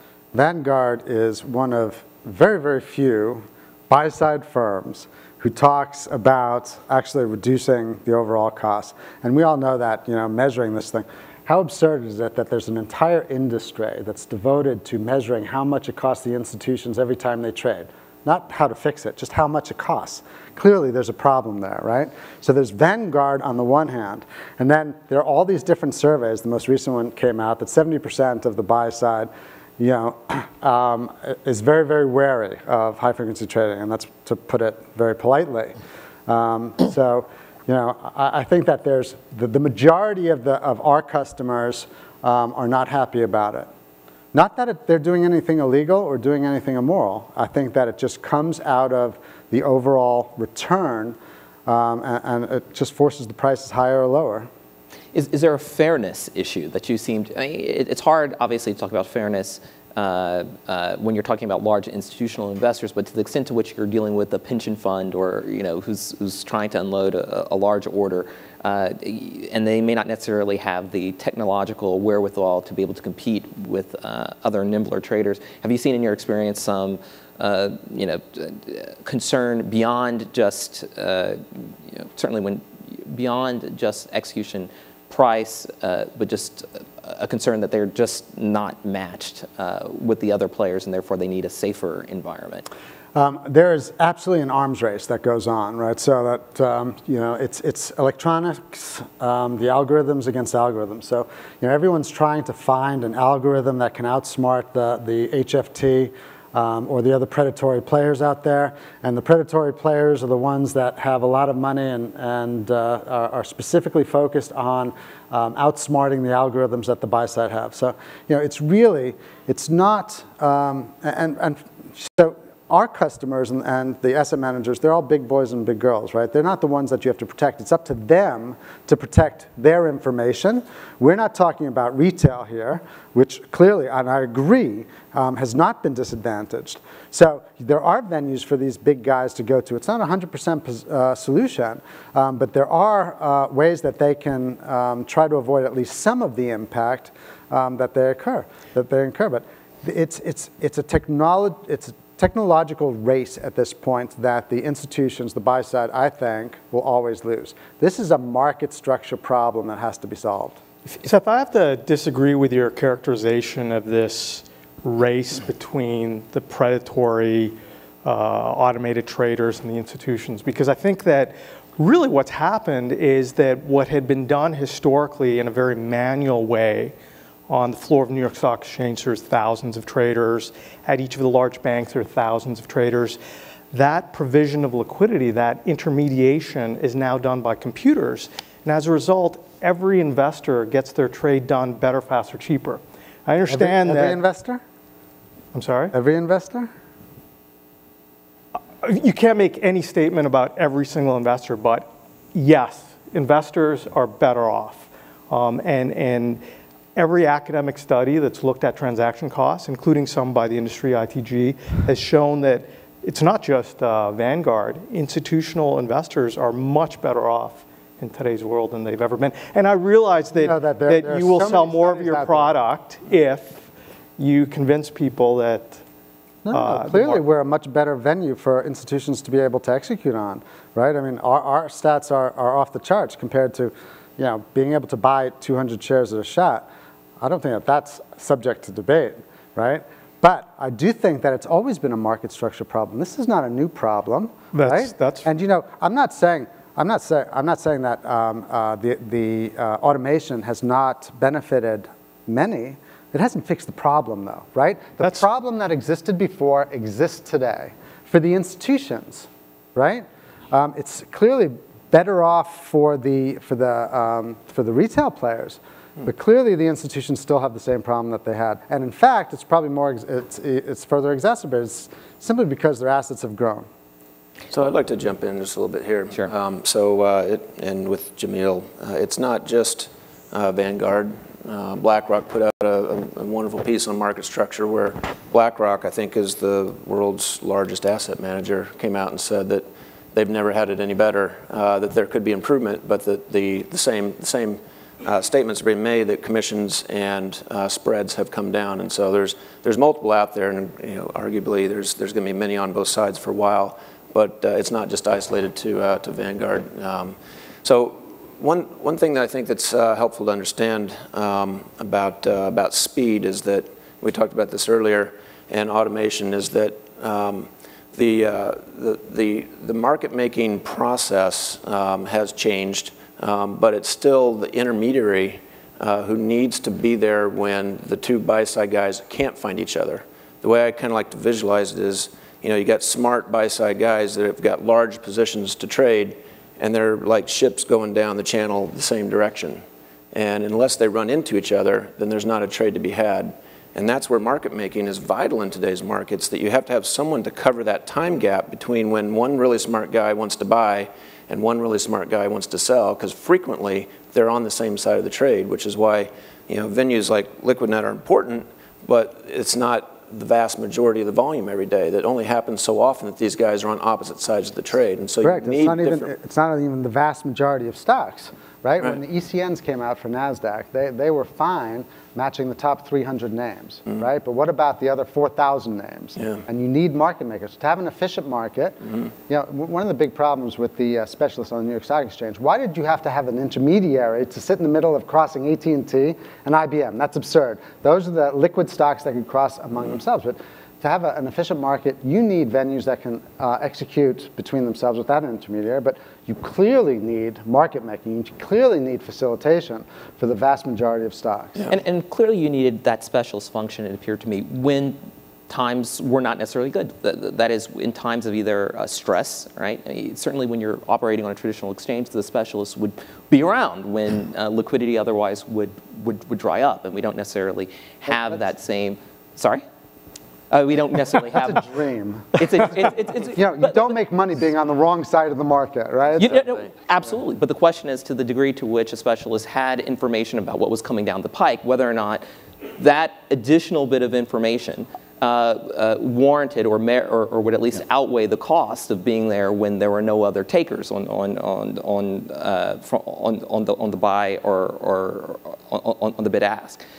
Vanguard is one of very, very few buy-side firms who talks about actually reducing the overall cost. And we all know that, you know, measuring this thing. How absurd is it that there's an entire industry that's devoted to measuring how much it costs the institutions every time they trade? Not how to fix it, just how much it costs. Clearly, there's a problem there, right? So there's Vanguard on the one hand, and then there are all these different surveys. The most recent one came out that 70% of the buy side you know, um, is very, very wary of high frequency trading, and that's to put it very politely. Um, so, you know, I, I, think that there's the, the majority of, the, of our customers um, are not happy about it. Not that it, they're doing anything illegal or doing anything immoral. I think that it just comes out of the overall return, um, and, and it just forces the prices higher or lower. Is, is there a fairness issue that you seem to, I mean, it, it's hard, obviously, to talk about fairness uh, uh, when you're talking about large institutional investors, but to the extent to which you're dealing with a pension fund or, you know, who's, who's trying to unload a, a large order, uh, and they may not necessarily have the technological wherewithal to be able to compete with uh, other nimbler traders. Have you seen in your experience some uh, you know, concern beyond just, uh, you know, certainly when beyond just execution price, but just a concern that they're just not matched uh, with the other players, and therefore they need a safer environment. Um, there is absolutely an arms race that goes on, right? So that um, you know, it's it's electronics, um, the algorithms against algorithms. So you know, everyone's trying to find an algorithm that can outsmart the the HFT um, or the other predatory players out there. And the predatory players are the ones that have a lot of money and, and uh, are, are, specifically focused on um, outsmarting the algorithms that the buy side have. So, you know, it's really, it's not, um, and, and so our customers and, and the asset managers, they're all big boys and big girls, right? They're not the ones that you have to protect. It's up to them to protect their information. We're not talking about retail here, which clearly, and I agree, um, has not been disadvantaged. So there are venues for these big guys to go to. It's not a 100% uh, solution, um, but there are uh, ways that they can um, try to avoid at least some of the impact um, that they occur, that they incur. But it's, it's, it's a technology, it's technological race at this point that the institutions, the buy side, I think, will always lose. This is a market structure problem that has to be solved. Seth, I have to disagree with your characterization of this race between the predatory uh, automated traders and the institutions, because I think that really what's happened is that what had been done historically in a very manual way on the floor of New York Stock Exchange, there's thousands of traders. At each of the large banks, there are thousands of traders. That provision of liquidity, that intermediation, is now done by computers. And as a result, every investor gets their trade done better, faster, cheaper. I understand every, every that. investor? I'm sorry? Every investor? You can't make any statement about every single investor, but yes, investors are better off. Um, and, and Every academic study that's looked at transaction costs, including some by the industry ITG, has shown that it's not just uh, Vanguard. Institutional investors are much better off in today's world than they've ever been. And I realize that, you, know, that, there, that you will so sell more of your product if you convince people that. No, no, uh, clearly we're a much better venue for institutions to be able to execute on, right? I mean, our, our stats are, are off the charts compared to, you know, being able to buy 200 shares at a shot. I don't think that that's subject to debate, right? But I do think that it's always been a market structure problem. This is not a new problem, that's, right? That's and you know, I'm not saying I'm not saying I'm not saying that um, uh, the the uh, automation has not benefited many. It hasn't fixed the problem, though, right? The that's, problem that existed before exists today for the institutions, right? Um, it's clearly better off for the for the um, for the retail players but clearly the institutions still have the same problem that they had. And in fact, it's probably more, it's, it's further exacerbated simply because their assets have grown. So I'd like to jump in just a little bit here. Sure. Um, so, uh, it, and with Jamil, uh, it's not just uh, Vanguard. Uh, BlackRock put out a, a, wonderful piece on market structure where BlackRock, I think, is the world's largest asset manager, came out and said that they've never had it any better, uh, that there could be improvement, but that the, the same, the same uh, statements have been made that commissions and uh, spreads have come down, and so there's there's multiple out there, and you know, arguably there's there's going to be many on both sides for a while, but uh, it's not just isolated to uh, to Vanguard. Um, so one one thing that I think that's uh, helpful to understand um, about uh, about speed is that we talked about this earlier, and automation is that. Um, the, the, the, the market making process um, has changed um, but it's still the intermediary uh, who needs to be there when the two buy-side guys can't find each other. The way I kind of like to visualize it is, you know, you got smart buy-side guys that have got large positions to trade, and they're like ships going down the channel the same direction. And unless they run into each other, then there's not a trade to be had. And that's where market making is vital in today's markets, that you have to have someone to cover that time gap between when one really smart guy wants to buy and one really smart guy wants to sell, because frequently they're on the same side of the trade, which is why you know, venues like Liquidnet are important, but it's not the vast majority of the volume every day. That only happens so often that these guys are on opposite sides of the trade. And so Correct. you need it's not, even, it's not even the vast majority of stocks, right? right? When the ECNs came out for NASDAQ, they, they were fine matching the top 300 names, mm-hmm. right? But what about the other 4,000 names? Yeah. And you need market makers. To have an efficient market, mm-hmm. you know, one of the big problems with the uh, specialists on the New York Stock Exchange, why did you have to have an intermediary to sit in the middle of crossing AT&T and IBM? That's absurd. Those are the liquid stocks that could cross among mm-hmm. themselves. But to have a, an efficient market, you need venues that can uh, execute between themselves without an intermediary, but you clearly need market making. You clearly need facilitation for the vast majority of stocks. Yeah. And, and clearly you needed that specialist function, it appeared to me, when times were not necessarily good. That is, in times of either uh, stress, right? Certainly, when you're operating on a traditional exchange, the specialists would be around when uh, liquidity otherwise would, would, would dry up, and we don't necessarily have that same. Sorry. Uh, we don't necessarily have. Dream. It's a, it's, it's, it's, You know, you but- don't make money being on the wrong side of the market, right? You, no, no, absolutely. But the question is to the degree to which a specialist had information about what was coming down the pike, whether or not that additional bit of information uh, uh, warranted or, mer- or, or would at least outweigh the cost of being there when there were no other takers on, on, on, on, uh, fro- on, on, the, on the buy or, or on, on the bid ask.